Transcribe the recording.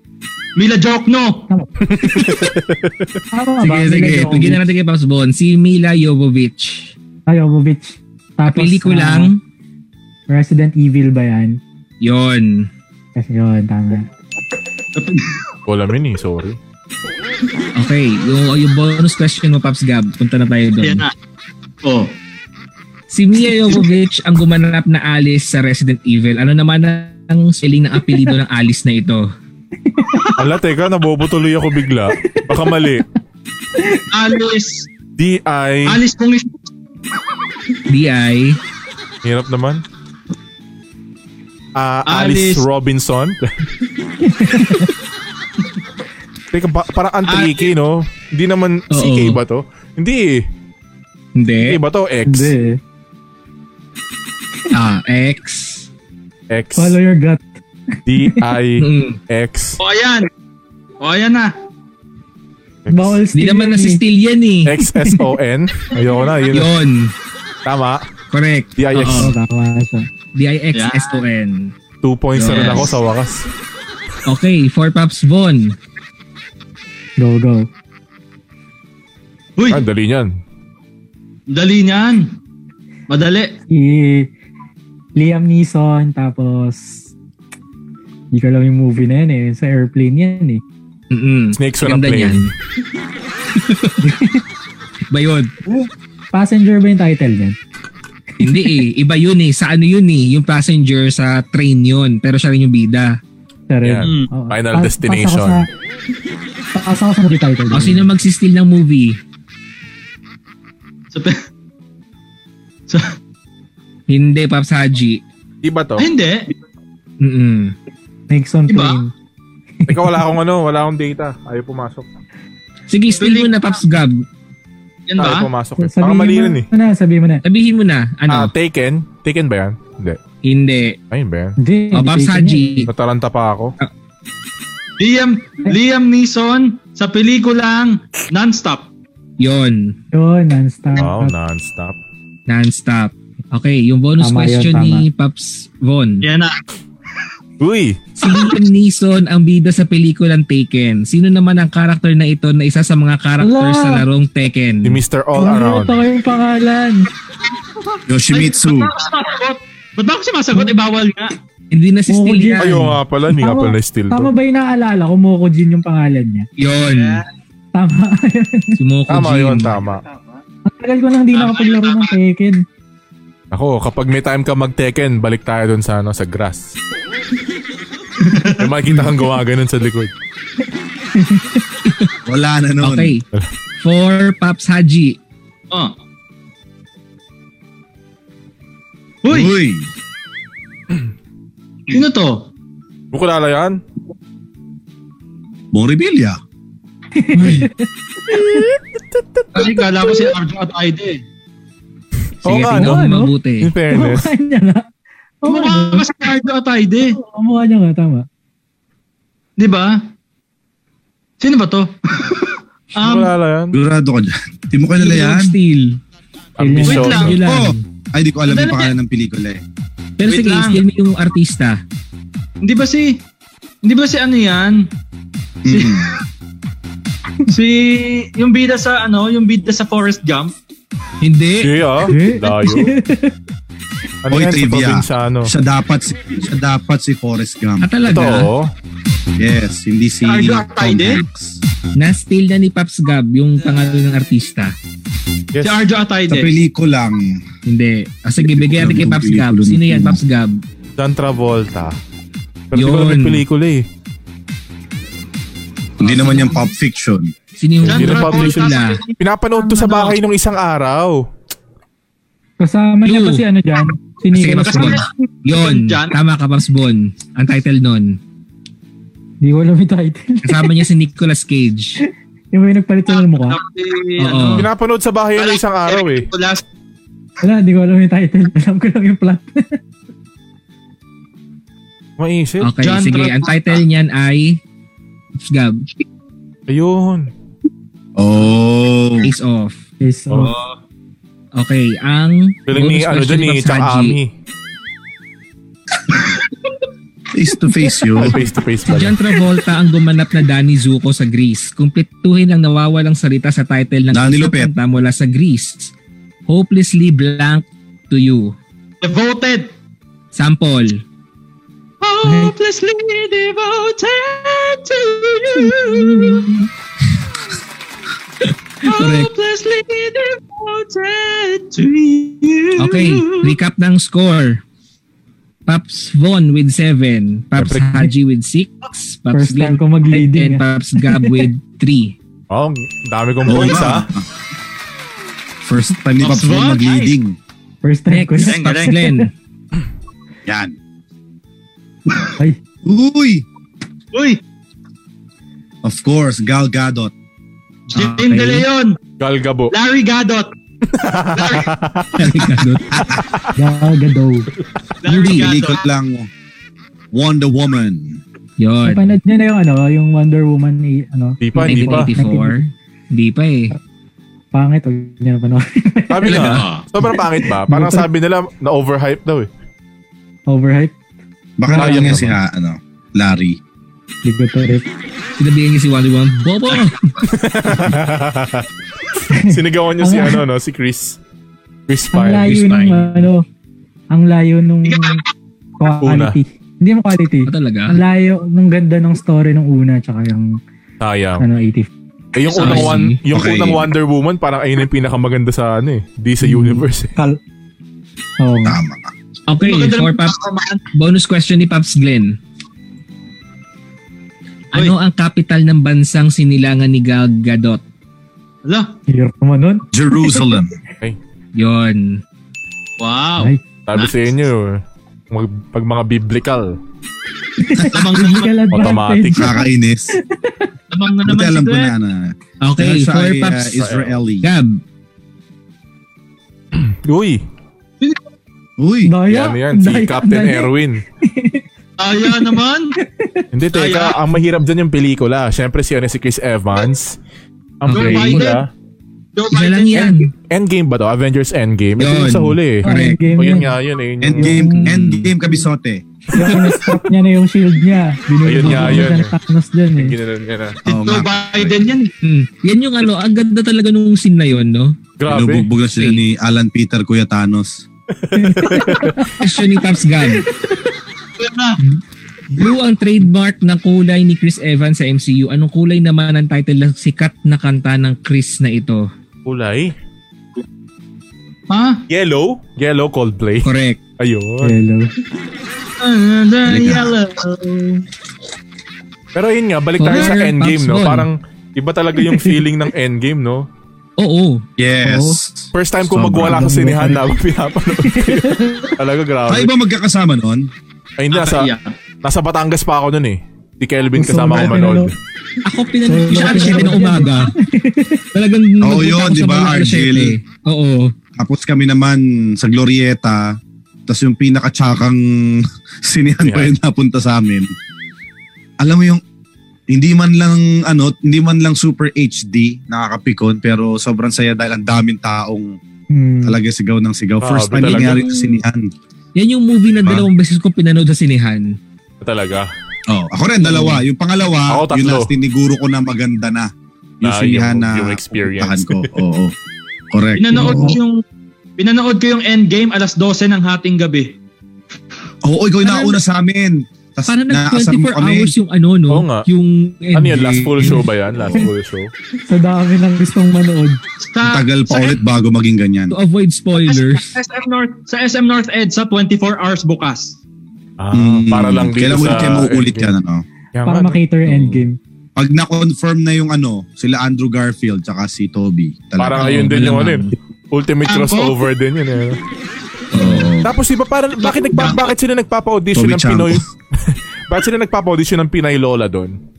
Mila Jokno. Tama Sige, ba? Mila sige. Djokovic. Bigyan na natin kay Pops Bon. Si Mila Jovovich. Ay, Jovovich. Tapos, ah, Pelikulang. Resident Evil ba yan? Yon. Kasi yun, tama. Wala min eh, sorry. Okay. Yung, yung bonus question mo, Pops Gab. Punta na tayo doon. Yan na. Oh. Si Mia Jovovich ang gumanap na Alice sa Resident Evil. Ano naman ang spelling ng apelido ng Alice na ito? Ala, teka, nabobotuloy ako bigla. Baka mali. Alice. D-I... Alice Pungis. D.I. Hirap naman. Ah, Alice. Alice- Robinson. Teka, pa- parang ang tricky, no? Hindi naman, Oo. CK ba to? Hindi eh. CK Hindi. ba to? X. Hindi eh. Ah, X. X. Follow your gut. Mm. D-I-X. O ayan. O ayan na. Bawal Hindi steal naman yan eh. nasi-steal yan eh. X-S-O-N. Ayoko na, yun. Yun. Tama. Correct. D-I-X. Oo. Oo, tama Oh, siya. D-I-X-S-O-N. Two points na rin Yes. ako sa wakas. Okay, for Pops Von. Go, go. Uy, Ah, dali niyan. dali niyan. Madali. Si Liam Neeson, tapos hindi ko alam yung movie na yun eh. Sa airplane yan eh. Mm-mm. Snakes on a Ganda plane. niyan. Iba yun. Passenger ba yung title niyan? Hindi eh. Iba yun eh. Sa ano yun eh. Yung passenger sa train yun. Pero siya rin yung bida. Sa Yan. red. Mm. Oo. Final Pa- Destination. Pass ako sa, pass ako sa movie title. O Ah, sino magsisteal ng movie? Sa, pe- sa, Hindi, Pops Haji. Di ba to? Ay, hindi. Mm-mm. Nixon Diba? Plane. Teka, wala akong ano, wala akong data. Ayaw pumasok. Sige, steal mo na, Pops Gab. Yan ba? Ayaw pumasok. Eh. Sabihin Parang mali mo rin eh. Na, sabihin mo na. Sabihin mo na. Ah, Ano? taken? Taken ba yan? Hindi. Hindi. Ayun ba yan? Hindi. O, hindi Pops taken yan. Haji. Nataranta pa ako. Liam, Liam Neeson sa pelikulang Nonstop. Yun. Yun, non-stop. Wow, non-stop. Non-stop. Okay, yung bonus Tama yun, question tama. ni Pops Von. Yan na. Uy! Si Liam Neeson ang bida sa pelikulang Taken. Sino naman ang karakter na ito na isa sa mga karakter Ala! sa larong Taken? Si Mr. All Ano Around. ito kayong pangalan? Yoshimitsu. Ba't ba ako sumasagot? Ba't ba ako sumasagot? Eh, bawal nga. Hindi na si Oh, Steel Jin. yan. Ayaw nga pala, hindi nga Tama. pala na-steal Tama to. ba yung naaalala ko? Moko Jin yung pangalan niya. Yun. Tama. Si Moko Tama Jin. yun, tama. Ang tagal ko nang hindi Tama nakapaglaro yun, ng Tekken. Ako, kapag may time ka mag-Tekken, balik tayo dun sa, ano, sa grass. may makikita kang gawa ganun sa likod. Wala na nun. Okay. For Pops Haji. Oh. Uy! Uy, sino to? Bukulala yan? Bong Revilla. Kasi kala ko si Arjo at Aide. Sige, Oo nga, tingnan no? mo Ano? mabuti. In fairness. Oh Mukha niya na. Oo, Mukha ano? ka si Arjo at Aide. Oo, Mukha niya nga, tama. Di ba? Sino ba to? um, Bukulala yan? Sigurado ka dyan. Hindi mo kilala yan? Steel. Ambisyon. Wait lang. Yun lang. Oh! Ay, di ko Ano alam yung Madali- pangalan ng pelikula eh. Pero Wait sige, lang. steal mo yung artista. hindi ba si... Hindi ba si ano yan? Si, Mm. si... Yung bida sa ano? Yung bida sa Forest Gump? Hindi. Sige ah. Layo. Ano yan sa Oy, ano? trivia. probinsyano? Siya dapat si siya dapat si Forrest Ah, Gump. Ito, talaga? oh. Yes, hindi si Ricardo Tom Artaide? Hanks. Na-steal na ni Pops Gab yung pangalan ng artista. Si Yes. Arjo at Sa Aide. pelikulang Hindi. Ah, sige, bigyan natin kay Pops Gab. Sino yan, Pops Gab? John Travolta. Pero hindi ko alam Yun. yung pelikula eh. hindi naman yung pop fiction. Sino yung John Hindi na Travolta publisher sa na? pelikula. Pinapanood to sa bahay nung isang araw. Kasama niya You. pa si ano dyan? Si Sige, Nicolas Pops Bon. Cage. Yun. John? Tama ka, Pops Bon. Ang title nun. Hindi ko alam yung title. Kasama niya si Nicolas Cage. Yung may nagpalit ng mukha. Si, Oo. ano, Pinapanood sa bahay nung isang araw eh. Nicolas Wala, hindi ko alam yung title. Alam ko lang yung plot. Maisip. Okay, John sige. Ang Travolta. title niyan ay Pops Gab, Ayun. Oh. Face Off. Okay, so, Oh, Okay, ang Feeling ni, bonus ano question dyan ni Pops Chang Haji. Ami. Face to face Ay, yun. face to face Si pala. John Travolta ang gumanap na Danny Zuko sa Greece. Kumpletuhin ang nawawalang salita sa title ng Danny isang Lupet. kanta mula sa Greece. Hopelessly blank to you. Devoted. Sample. Hopelessly devoted to you. Correct. Hopelessly Oh, devoted to you. Okay, recap ng score. Paps Von with 7, Paps Siyempre. Haji with 6, Paps first Glenn time ko and mag-leading. eh. Paps Gab with 3. Oh, ang dami kong Oo points ah. nga. First time ni Pops Pops Von, Von mag-leading. First time ko. Next, Galing, galing. Glenn. Yan. Ay, Uy! Uy, Of course, Gal Gadot. Jim De Leon, Galgabo. Larry Gadot. Larry, Gal Gadot. Larry Hindi, hindi ko Gadot. lang Wonder Woman. Yun. Napanood niyo na yung ano, yung Wonder Woman ni ano, Di pa, di pa. 1984. Di pa eh. pangit o niya napanood. Sabi Talaga, nga, ah. sobrang pangit ba? Parang sabi nila, na-overhype daw eh. Overhype. Baka Lion lang niya naman. si ha, ano, Larry. Ligo to rip. Sinabihan niya si Wonder Woman, Bobo! Sinigawan niyo si ano, no? Si Chris. Chris Ang Pine. layo nung fine. ano, ang layo nung quality. Hindi mo quality. Ah, talaga? Ano? Ang layo nung ganda nung story nung una tsaka yung Sayang. ano 80. Eh, yung unang, Sorry. one, yung Okay. unang Wonder Woman, parang ayun yung pinakamaganda sa ano eh. Di sa universe eh. Kal. Oo. nga. Tama ka. Okay, Maganda for lang- Paps, bonus question ni Paps Glenn. Ano ang capital ng bansang sinilangan ni Gal Gadot? Ala, Ah. Hirap naman nun. Jerusalem. Yun. Wow. Ay, Sabi sa inyo, mag, pag mga biblical. Lamang na naman, physical Automatic. advantage. Kakainis. lamang na Buti naman Ano si alam ko Glenn. na ano, na. Okay, Dahil siya for ay, uh, Paps Israeli. Gab. Uy, Uy, Daya. yan yan. Si daya, Captain daya. Erwin. Kaya naman. Hindi, teka. Kaya- Ang mahirap dyan yung pelikula. Siyempre si, ano, si Chris Evans. Ang Okay. pelikula. Joe Isa lang Biden. yan. Endgame ba to? Avengers Endgame. Ito yung Yun. sa huli eh. Ah, Correct. endgame O yun yun. nga, yun eh. Yun, yung- endgame, endgame kabisote. Yung in-stop niya na yung shield niya. Ayun nga, Binubugbog yun. siya ng Thanos dun eh. Ginanon niya na. Si Oo Joe nga. Biden yan. Hmm. Yan yung ano, ang ganda talaga nung scene na yun, no? Grabe. Binubugbog na sila ni Alan Peter Kuya Thanos. Question ni Paps Gab. Kaya na. Blue ang trademark ng kulay ni Chris Evans sa MCU. Anong kulay naman ang title ng sikat na kanta ng Chris na ito? Kulay. Ha? Yellow. Yellow Coldplay. Correct. Ayun. Hello. Uh, the yellow. Pero yun nga, balik tayo sa Correct. Endgame, no? Paps Bon. Parang iba talaga yung feeling ng Endgame, no? Oo. Yes. First time ko Sobrang magwala sa sinihan na pinapanood ko yun. Talaga Tayo grabe. ba magkakasama noon? Ay, hindi, nasa, Kaya. nasa Batangas pa ako nun eh. Si Kelvin Gusto kasama ko mo ba manood. Ako pinanood So, ko siya alas 7 ng umaga. Talagang Oo, nagpunta yun, ako sa di ba, mga alas Argel? 7. Oo. Tapos kami naman sa Glorieta. Tapos yung pinakatsakang sinihan pa yung napunta sa amin. Alam mo yung hindi man lang ano, hindi man lang super HD nakakapikon pero sobrang saya dahil ang daming taong Hmm. talaga sigaw ng sigaw. First Grabe time talaga. nangyari sa sinihan. Yan yung movie na Diba? dalawang beses ko pinanood sa sinehan. Talaga. Oh, ako rin dalawa. Yung pangalawa, Hmm. Ako, tatlo. yung last tiniguro ko na maganda na. Yung Ah, sinihan yung- na yung experience. pupuntahan ko. Oo. Correct. Pinanood Oo. ko yung Pinanood ko yung Endgame alas 12 ng hating gabi. Oo, ikaw yung nauna sa amin. Tapos Parang nag naasar 24 mo kami. hours yung ano, no? Oo nga. Yung Ano ending. yan? Last full show ba yan? Last Mm. full show? Sa dami ng gustong manood. Ang Sa, tagal sa pa ulit bago maging ganyan. To avoid spoilers. Sa SM North, sa SM North EDSA 24 hours bukas. Ah, Mm, para lang dito Kailan sa... ulit kayo mauulit yan, Endgame. ano? Kaya nga, Para no? makater yung endgame. Pag na-confirm na yung ano, sila Andrew Garfield tsaka si Toby. Parang Talaga. ayun din yung ano yun. Ultimate Ang- crossover din yun. Eh. Oo. Tapos iba parang bakit nagpa bakit sila nagpapa-audition Tommy ng Chango. Pinoy? bakit sila nagpapa-audition ng Pinay Lola doon?